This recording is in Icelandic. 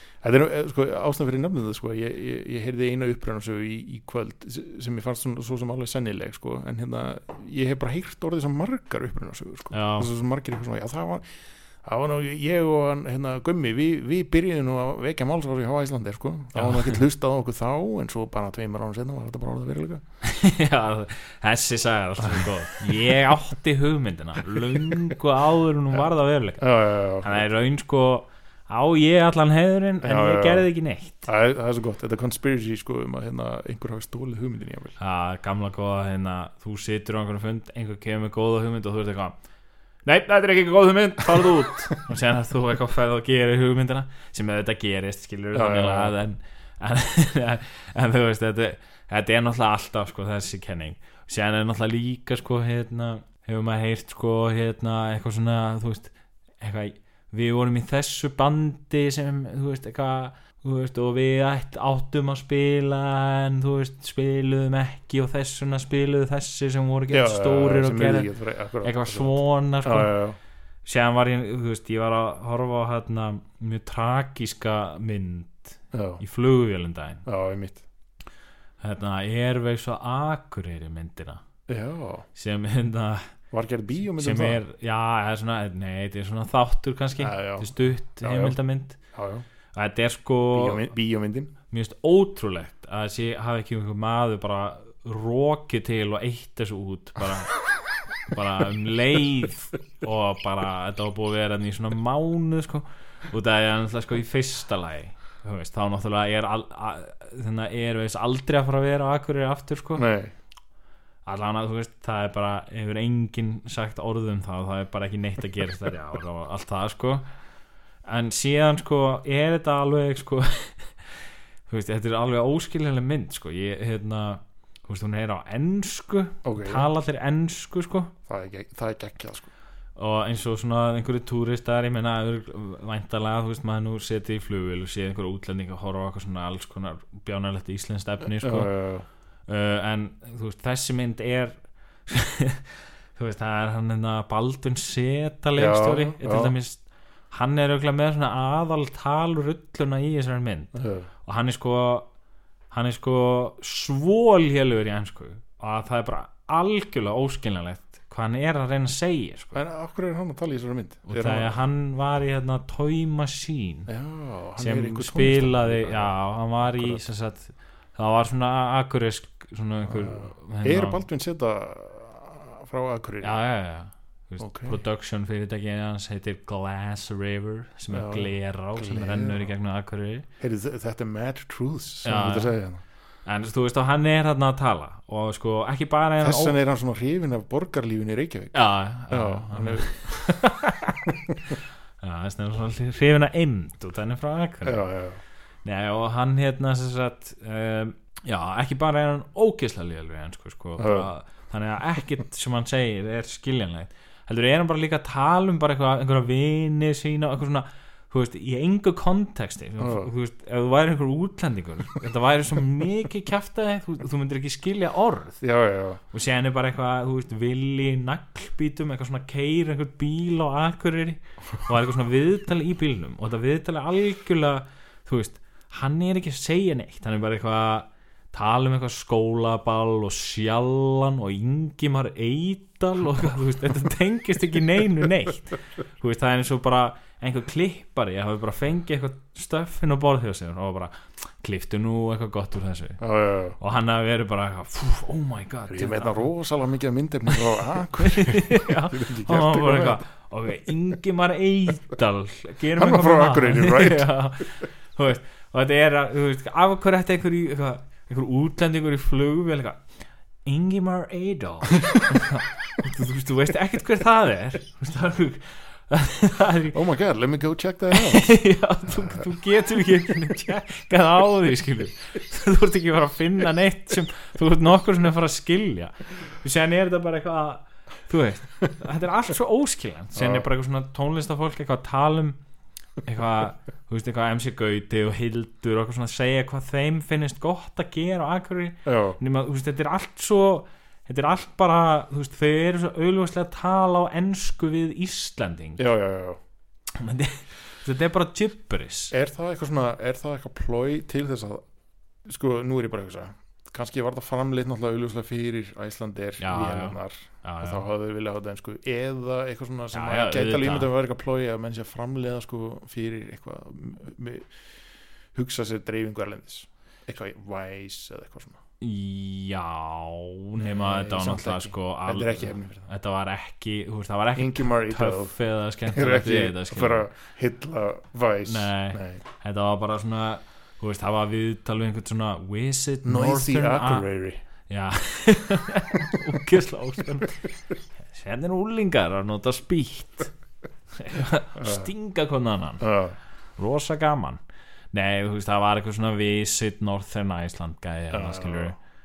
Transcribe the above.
Þetta er nú, eh, sko, ástæðan fyrir nefnum það sko. ég, ég, ég heyrði eina upprænum í, í kvöld s- sem ég fannst svona, svo sem alveg sennileg sko. en hérna, ég hef bara heyrt orðið sem margar upprænum sko. Já. þess að margir eitthvað svona, já það var það var nú, ég og hann, hérna Gummi við, við byrjuðum nú að vekja málsvári á Íslandi sko. það var nú ekkert hlustað á okkur þá en svo bara tveimur ánum setna var þetta bara orðið veruleika já, þessi saga er alltaf svo góð ég átti hugmyndina lungu áður en hún varð að veruleika já, já, já, þannig að í raun sko á ég allan heiðurinn en Já, ég já, já. gerði ekki neitt Það er, það er svo gott, þetta conspiracy sko um að hérna, einhver hafi stólið hugmyndin ég vel það er gamla góða hérna þú situr á einhvern fund, einhver kemur með góða hugmynd og þú ert eitthvað Nei, þetta er ekki góð hugmynd, farðu út og séðan að þú eitthvað fæði og gerir hugmyndina sem þetta gerist, skilur Já, þannig já, já. að en, en, en, en þú veist, þetta, þetta er náttúrulega alltaf sko, þessi kenning séðan er náttúrulega líka sko, hérna, hefur maður heyrt sko, hérna, eitthvað svona þú veist, eitthvað, við vorum í þessu bandi sem þú veist, eitthvað þú veist, og við ætt, áttum að spila en þú veist, spiluðum ekki og þessuna spiluðu þessi sem voru gett stórir og gerði eitthvað svona sko. svona síðan var ég, þú veist, ég var að horfa á hérna mjög tragíska mynd í flugvélundaginn Já, ég mitt hérna, er veik svo akureyri myndina Já, sem, hérna, var gerð bíómynd um sem það? er, já, það er svona nei, þetta er svona þáttur kannski Já, já. þetta er stutt Já, já. heimildamynd Já, já, og þetta er sko Bíómynd, bíómyndin mér finnst ótrúlegt að þessi hafi ekki einhver maður bara rokið til og eitt þessu út bara, bara um leið og bara þetta var búið að vera þarna í svona mánuð sko, og það er náttúrulega sko í fyrsta lagi þú veist, þá náttúrulega er al, a, þannig að er veist aldrei að fara að vera á Akureyri aftur sko Nei, allan að þú veist, það er bara hefur enginn sagt orðum það það er bara ekki neitt að gerast þar já, og allt það sko en síðan sko, er þetta alveg sko þú veist, þetta er alveg óskiljanleg mynd sko, ég, hérna þú veist, hún er á ennsku ok, tala allir ennsku sko það er, gegg- það er geggjað sko og eins og svona einhverju túristar ég meina, örugg- væntanlega, þú veist, maður nú seti í flugvél og sé einhverju útlending að horfa á eitthvað svona alls konar bjánalegt íslenskt efni sko Já, já, já. uh, en þú veist, þessi mynd er þú veist, það er hann hérna Baldun Seta leikstjóri Já, til já. dæmis, hann er auðvitað með svona aðaltal rulluna í þessari mynd Já, og hann er sko hann er sko svólhjálfur í ennsku að það er bara algjörlega óskiljanlegt hvað hann er að reyna að segja sko. En af hverju er hann að tala í þessari mynd? og það er að hann var í hérna Tóima Sín Já, hann sem er einhver tónlistar- spilaði já, hann var í Akkurat. sem sagt, það var svona akurisk svona einhver Er hérna- Baldvin Seta frá Akureyri? já, já, já Þú veist, Ok. production fyrirtækið hans heitir Glass River sem er Já. glerá sem Glerá. rennur í gegnum Akureyri Heyrðu, þe- þetta er Mad Truths sem Já, þú ert að já. segja hérna en þú veist og hann er hérna að tala og sko ekki bara er hann ó- Þess vegna er hann svona hrifin af borgarlífinu í Reykjavík já, já, Já, hann hann er er- já, þess vegna er hann svona hrifin að end og hann er frá Já, Akureyri já, já Nei, og hann hérna sem sagt um, já ekki bara er hann ógeðslega liðalveg en sko, sko Já. bara- þannig að ekkert sem hann segir er skiljanlegt heldur er hann bara líka að tala um bara eitthvað, einhverja vini sína og eitthvað svona þú veist, í engu konteksti þú, Já. þú veist, ef þú væri einhver útlendingur þetta væri svo mikið kjaftaði þú, þú myndir ekki skilja orð já, já, já. og séðan er bara eitthvað, þú veist, villi naglbítum, eitthvað svona keir einhver bíl á akureyri og það er eitthvað svona viðtal í bílnum og þetta viðtal er algjörlega þú veist, hann er ekki að segja neitt hann er bara eitthvað að tala um eitthvað skólaball og sjallan og Ingimar Eidal og eitthvað, þú veist, þetta tengist ekki neinu neitt þú veist, það er eins og bara einhver klippari, ég hafi bara fengið eitthvað stöffin á borð hjá sér og bara klipptu nú eitthvað gott úr þessu já, já, já. og hann hafi verið bara eitthvað, "Fú, oh my god Ég meina rosalega mikið af myndefni frá Akur já, Ég veit ekki og hann var eftir bara hvað eitthvað ok, Ingimar Eidal gerum Hann var eitthvað frá með hann." Akureyri, right? já, þú veist, og þetta er að, þú veist, af hverju þetta einhver, í- eitthvað- einhver útlendingur í flugvél eitthvað Ingimar Eidal Og þú, þú, veist, þú veist ekkert hver það er Þú veist, það er- það er Oh my god, let me go check that out já, þú, þú getur ekki einhvern veginn tjekkað á því skilur þú ert ekki að fara að finna neitt sem þú ert nokkur svona að fara að skilja og sen er þetta bara eitthvað að, þú veist, þetta er allt svo óskiljan sen er bara eitthvað svona tónlistafólk eitthvað að tala um eitthvað, þú veist, eitthvað MC Gauti og Hildur og eitthvað svona að segja hvað þeim finnist gott að gera og akkurri Já, nema, þú veist, þetta er allt svo þetta er allt bara, þú veist, þau eru svo auðljóslega að tala á ensku við Íslanding já, já, já Men þetta- þetta er bara gibberish Er það eitthvað svona, er það eitthvað plói til þess að Sko, nú er ég bara að hugsa Kanski var það framleitt náttúrulega auðljóslega fyrir Æslandir Já, já. vélarnar já, og já. þá hafðu við viljað á þetta en sko eða eitthvað svona sem Já, að já, gæti alveg auðvitað. ímyndum að vera eitthvað plói að menn sé að framleiða sko fyrir eitthvað m- m- hugsa sér dreifingu erlendis eitthvað væs eða eitthvað svona Já, nema Nei, þetta var samt náttúrulega ekki. sko Þetta er ekki hefni fyrir það Þetta var ekki, þú veist, það var ekki Ingimar Idol töff eða er skemmtilegt ekki við þetta, að skilur. fara að hylla væs Nei. Þetta var bara svona, þú veist, það var viðtal við einhvern svona Wizard Noisy Northern A- Akureyri Já, úkesslega óspenn Sennir úlingar Hérna að nota spýtt Uh, Stinga hvernig annan Já, Rosa gaman Nei, þú veist, það var eitthvað svona Visit Northern Iceland gæði Já. hérna, skilur